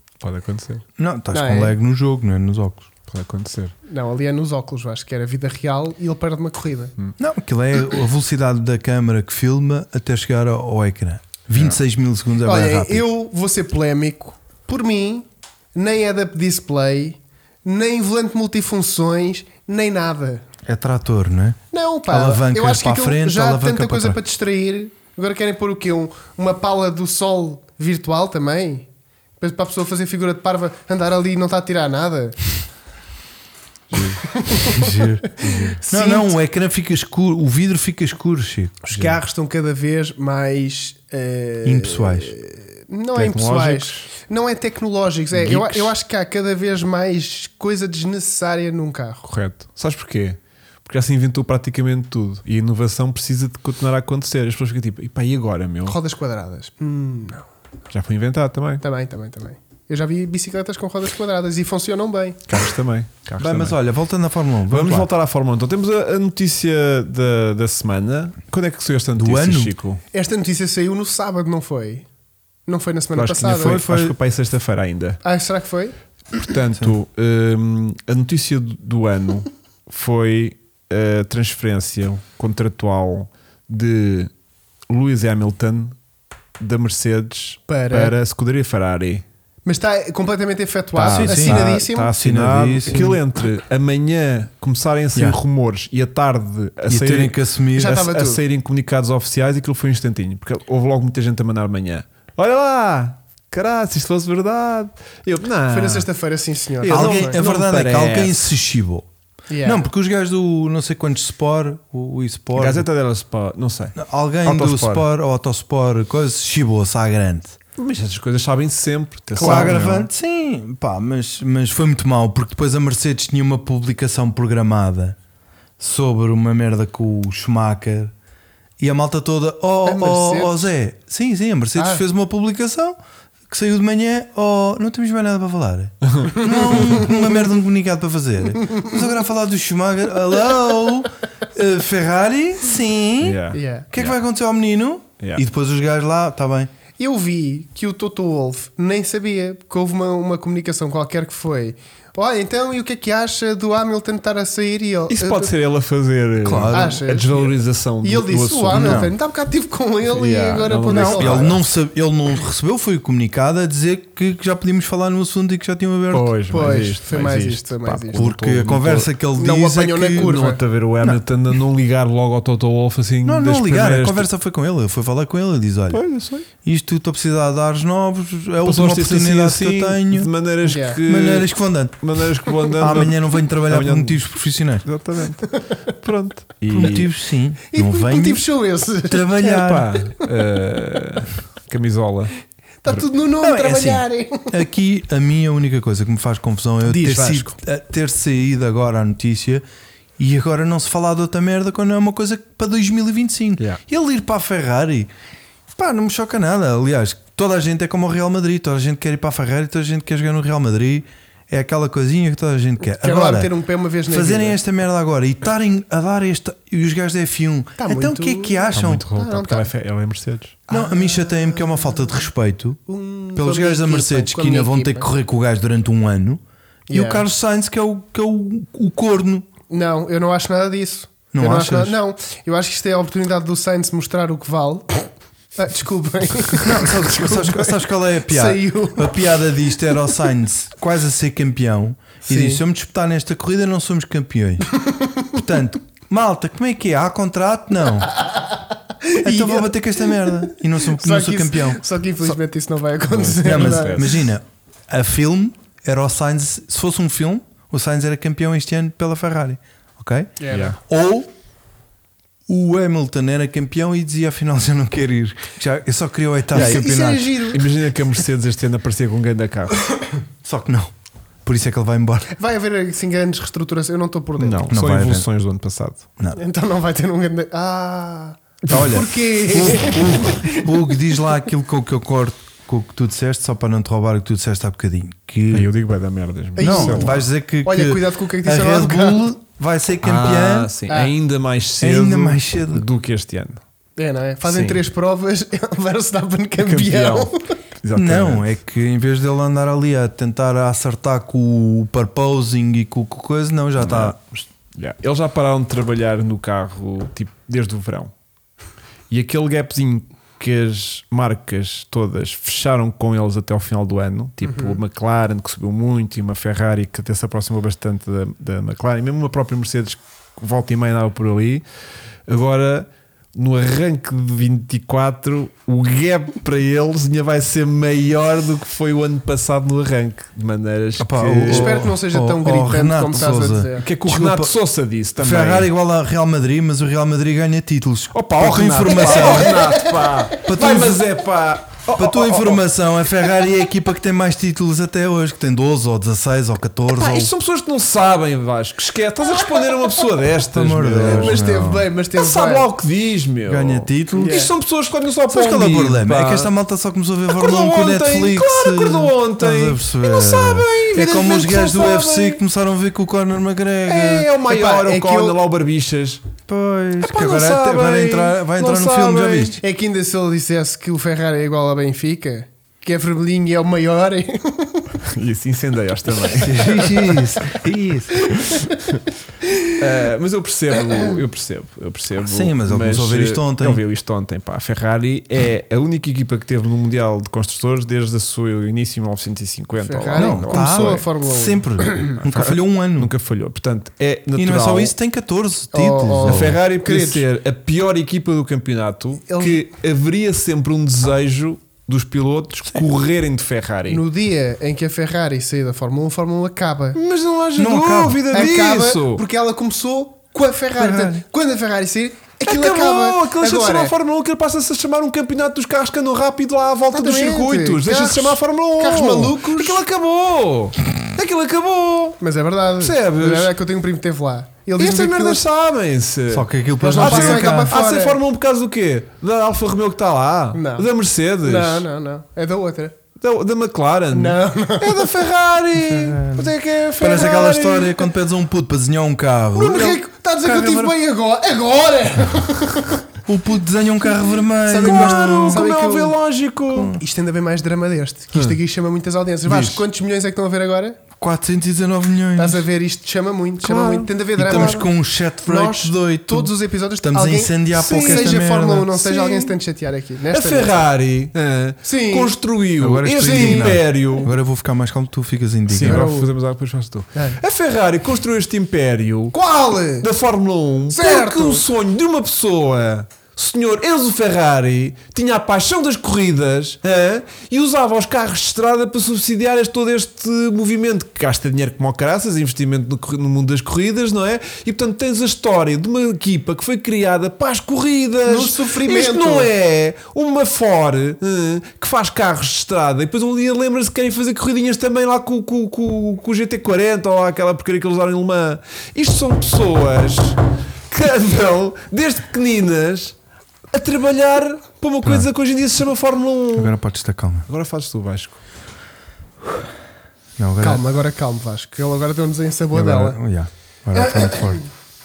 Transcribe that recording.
Pode acontecer. Não, estás Não com é? lag no jogo, não é? Nos óculos. Pode acontecer. Não, ali é nos óculos, eu acho que era vida real e ele perde uma corrida. Hum. Não, aquilo é a velocidade da câmara que filma até chegar ao, ao ecrã. 26 milissegundos é bem Olha, rápido. eu vou ser polémico. Por mim, nem é da display, nem volante multifunções, nem nada. É trator, não é? Não, pá. Alavanca eu acho que para a aquilo frente, já há alavanca para tanta coisa trás. para distrair. Agora querem pôr o quê? Um- uma pala do sol virtual também? Depois para a pessoa fazer figura de parva, andar ali e não está a tirar nada. Giro. Não, Sim. não, um o ecrã fica escuro, o vidro fica escuro, Chico. Os carros estão cada vez mais eh, Impessoais. Não é impessoais. Não é tecnológicos. É, eu, Geeks. eu acho que há cada vez mais coisa desnecessária num carro. Correto. Sabes porquê? Porque já se inventou praticamente tudo e a inovação precisa de continuar a acontecer. As pessoas ficam tipo, e pá, e agora, meu? Rodas quadradas. Hum, não. Já foi inventado também. Também, também, também. Eu já vi bicicletas com rodas quadradas e funcionam bem. Carros também. Carros Bem, também. mas olha, voltando à Fórmula 1, vamos, Vamos lá. voltar à Fórmula 1. Então temos a, a notícia da, da semana. Quando é que saiu esta Do notícia, ano? Chico? Esta notícia saiu no sábado, não foi? Não é? foi na semana acho que ainda passada? foi, Foi, acho foi. que para aí sexta-feira ainda. Ah, será que foi? Portanto, hum, a notícia do- do ano foi a transferência contratual de Lewis Hamilton da Mercedes Para- a escuderia Ferrari. Mas está completamente Ah, efetuado, Tá, sim, sim. assinadíssimo. Está assinado. Assinadíssimo. Aquilo entre amanhã começarem a sair Yeah. rumores e à tarde a E saírem terem que assumir. Já a- estava a, tudo. saírem comunicados oficiais, aquilo foi um instantinho, porque houve logo muita gente a mandar amanhã. Olha lá! Caralho, se isto fosse verdade. Eu, não. Foi na sexta-feira, sim, senhor. tá. Eu não- Alguém, não a verdade é que parece. alguém se chibou. Yeah. Não, porque os gajos do não sei quantos Sport, o, o eSport, é Gazeta dela Sport, não sei. alguém do Autosport. Sport ou Autosport, coisa, chibou-se à grande. Mas essas coisas sabem sempre. atenção, Com a meu. agravante, sim, pá, mas, mas foi muito mal, porque depois a Mercedes tinha uma publicação programada sobre uma merda com o Schumacher e a malta toda, oh, A oh, Mercedes? oh Zé, sim, sim, a Mercedes Ah. fez uma publicação que saiu de manhã, oh, não temos mais nada para falar, não, uma merda, um comunicado para fazer, vamos agora falar do Schumacher, hello, eh, Ferrari, sim, Yeah. Yeah. o que é que vai acontecer ao menino? Yeah. E depois os gajos lá, está bem. Eu vi que o Toto Wolff nem sabia, porque houve uma, uma comunicação qualquer que foi: Olha, então e o que é que acha do Hamilton estar a sair? E ele, Isso pode ser ele a fazer eh, Claro. Achas? a desvalorização E do, ele disse: do O assunto. Hamilton, está um bocado estive com ele Yeah, e agora não pode vou dizer. Ele não, sabe- ele não recebeu, foi o comunicado a dizer que, que já podíamos falar no assunto e que já tinham aberto. Pois, Pois, mais isto, foi mais isto, foi mais isto. Porque a conversa que ele diz Não o é apanhou na que- curva. Não até ver o Hamilton a não ligar logo ao Toto Wolff assim. Não, das não ligar, primeiras- a conversa é foi com ele, ele foi falar com ele, ele diz: olha, Pois, eu sei. isto estou a precisar de ares novos, é a Posso última mostrar isto oportunidade assim, que assim, eu De tenho. maneiras Yeah. que. Maneiras que vão dando. maneiras que vão andando. Amanhã não venho trabalhar Amanhã por não- motivos profissionais. Exatamente. Pronto. E- Por motivos, sim. E tipo, não que venho motivos são esses? trabalhar. Epá, eh, camisola. Está tudo no nome assim. Não, é trabalhar. hein? Aqui a minha única coisa que me faz confusão é eu Diz, ter, sido- Vasco. a- ter saído agora a notícia e agora não se falar de outra merda quando é uma coisa que- para 2025. Yeah. Ele ir para a Ferrari, pá, não me choca nada. Aliás, toda a gente é como o Real Madrid, toda a gente quer ir para a Ferrari, toda a gente quer jogar no Real Madrid. É aquela coisinha que toda a gente quer. Quer lá agora, meter um pé uma vez na fazerem vida. esta merda agora e estarem a dar esta. E os gajos da F1, Tá então o muito- que é que Está acham? muito rolo, Ah, tá, não, porque ela é tá. fe- ela é Mercedes. Não, a mim chateia-me que é uma falta de respeito Um- pelos com a gajos da minha Mercedes que equipa, com a minha ainda vão ter que equipa. correr com o gajo durante um ano e Yeah. o Carlos Sainz que é o, que é o, o corno. Não, eu não acho nada disso. Não eu não achas? acho nada. Não, eu acho que isto é a oportunidade do Sainz mostrar o que vale. Ah, desculpem. Não, sabes, sabes- sabes qual é a piada? Saiu. A piada disto era o Sainz quase a ser campeão Sim. e disse: se eu me disputar nesta corrida, não somos campeões. Portanto, malta, como é que é? Há contrato? Não. Então vou bater com esta merda e não sou, não sou que isso- campeão. é- só que infelizmente isso não vai acontecer. Não, mas não é? imagina, a filme era o Sainz. Se fosse um filme, o Sainz era campeão este ano pela Ferrari. Ok? Era. Yeah. Ou o Hamilton era campeão e dizia afinal já não quero ir. Já, eu só queria o oitavo Isso, isso era campeonato. giro. Imagina que a Mercedes este ano aparecia com um grande carro. só que não. Por isso é que ele vai embora. Vai haver assim grandes reestruturações. Eu não estou por dentro. Não, Não são vai evoluções do ano passado. Então não vai ter um grande. Ah! Então, olha, Porquê? Hugo, Hugo, Hugo, diz lá aquilo com o que eu corto com o que tu disseste, só para não te roubar o que tu disseste há bocadinho. Aí Que, eu digo bem da merda. não, Isso é uma- vais dizer que, Olha, que cuidado com o que é que a disseram há Red bocado. Bull vai ser campeã. sim. Ah. Ainda mais cedo. é Ainda mais cedo. do que este ano. É, não é? Fazem Sim. três provas, levaram se Verstappen campeão. Exatamente. Não, é que em vez dele andar ali a tentar acertar com o purposing e com, com coisa, não, já está. Yeah. Eles já pararam de trabalhar no carro tipo, desde o verão. E aquele gapzinho que as marcas todas fecharam com eles até ao final do ano, tipo a McLaren que subiu muito e uma Ferrari que até se aproximou bastante da, da McLaren, e mesmo uma própria Mercedes que volta e meia andava por ali. Agora, no arranque de 24, o gap para eles ainda vai ser maior do que foi o ano passado no arranque, de maneiras Opa, que... o- Espero que não seja Oh, tão oh, gritante Renato como estás Sousa. a O dizer. que é que o Desculpa. Renato Sousa disse também? é? Ferrari igual a Real Madrid, mas o Real Madrid ganha títulos. Opa, para ó, tua Renato, informação, pá, ó, Renato, pá. Para Vai, tu- mas é pá. Ó, para ó, a tua ó, ó, informação, a Ferrari é a equipa que tem mais títulos até hoje, que tem 12 ou 16 ou 14 Pá, ou isto são pessoas que não sabem, Vasco. Esquece. Estás a responder a uma pessoa destas. Pelo amor de Meu. Deus. Mas Mas teve Não. bem, mas teve ele sabe lá bem. o que diz, meu. ganha títulos. Isto são pessoas que olham só para Sabes qual é o umbigo, problema? pá. É que esta malta só começou a ver Acordou Verlon com o ontem. Netflix. eh, Claro, acordou ontem. Estás a perceber? E não sabem, É como os evidentemente gajos não do UFC sabem. que começaram a ver com o Conor McGregor. É, é o maior, Epá, é o que eu- Conan, lá o Barbichas. Pois, Epá, que não agora sabem, vai entrar, vai não entrar no filme, já sabem. viste? É que ainda se ele dissesse que o Ferrari é igual a Benfica, que é vermelhinho e é o maior. E assim incendeia-os também. isso, isso. Uh, mas eu percebo, eu percebo, eu percebo. Sim, mas ele começou a ver isto uh, ontem. Ele viu isto ontem. Pá. A Ferrari é a única equipa que teve no Mundial de Construtores desde o seu início em 1950. ou lá, Ferrari ou lá, começou ou a Fórmula 1. Sempre. Nunca falhou um ano. um. Nunca falhou. Portanto, é natural. E não é só isso, tem 14 Oh, títulos. oh. A Ferrari podia Queridos. ser a pior equipa do campeonato Ele- que haveria sempre um desejo dos pilotos correrem de Ferrari. No dia em que a Ferrari sair da Fórmula 1, a Fórmula 1 acaba. Mas não haja Não acaba. dúvida acaba disso. porque ela começou com a Ferrari. Ferrari. Portanto, quando a Ferrari sair, aquilo Acabou, acaba. aquilo deixa de se chamar Fórmula 1, aquilo passa-se a chamar um campeonato dos carros que andam rápido lá à volta dos Exatamente. circuitos. Deixa-se de Carros- chamar a Fórmula 1. carros malucos. Aquilo acabou. Aquilo acabou. Mas é verdade. Percebes? É verdade que eu tenho um primo que esteve lá. Ele diz-me Estas que aquilo- merdas sabem-se. Só que aquilo depois Mas não Há de chega não passa cá. nada para ser- um há de ser fora. Fórmula 1 por causa do quê? Da Alfa Romeo que está lá? Não. Da Mercedes? Não, não, não. É da outra. Então, Da, da McLaren? Não, É da Ferrari! Mas é que é Ferrari. Parece aquela história quando pedes a um puto para desenhar um carro. Bruno Rico, está a dizer que eu estive bem agora. Agora! O puto desenha um carro Sabe vermelho. que- Claro, Sabe como é que óbvio, é eu- lógico. Isto ainda bem mais drama deste. Que isto aqui chama muitas audiências. Vasco, quantos milhões é que estão a ver agora? 419 milhões. Estás a ver, isto chama muito. Chama Claro. muito. Tenta ver E drama. estamos com um chat Nós, rate de 8. todos os episódios, Estamos alguém- a incendiar a Sim, pouco esta Seja merda. Fórmula 1, não Sim. seja alguém se tem de chatear aqui. A Nesta merda. Ferrari ah, Sim. construiu Agora estou este indignado. império. Agora eu vou ficar mais calmo, tu ficas Sim, indignado. agora Agora o- fazemos algo depois faço tu. Ah. A Ferrari construiu este império Qual? da Fórmula 1 Certo. porque o sonho de uma pessoa, o senhor Enzo Ferrari, tinha a paixão das corridas hã? e usava os carros de estrada para subsidiar este- todo este movimento que gasta dinheiro como ao caraças, investimento no, corri- no mundo das corridas, não é? E portanto tens a história de uma equipa que foi criada para as corridas. No sofrimento. Isto não é uma Ford hã, que faz carros de estrada e depois um dia lembra-se que querem fazer corridinhas também lá com, com- com- com o GT40 ou lá aquela porcaria que eles usaram em Le Mans. Isto são pessoas que andam desde pequeninas a trabalhar para uma coisa que hoje em dia se chama Fórmula 1. Agora podes estar calma. Agora fazes tu, Vasco. Não, agora, Calma, agora calma, Vasco. Ele agora deu-nos a ensaboa agora, dela. oh, yeah. Agora foi muito forte.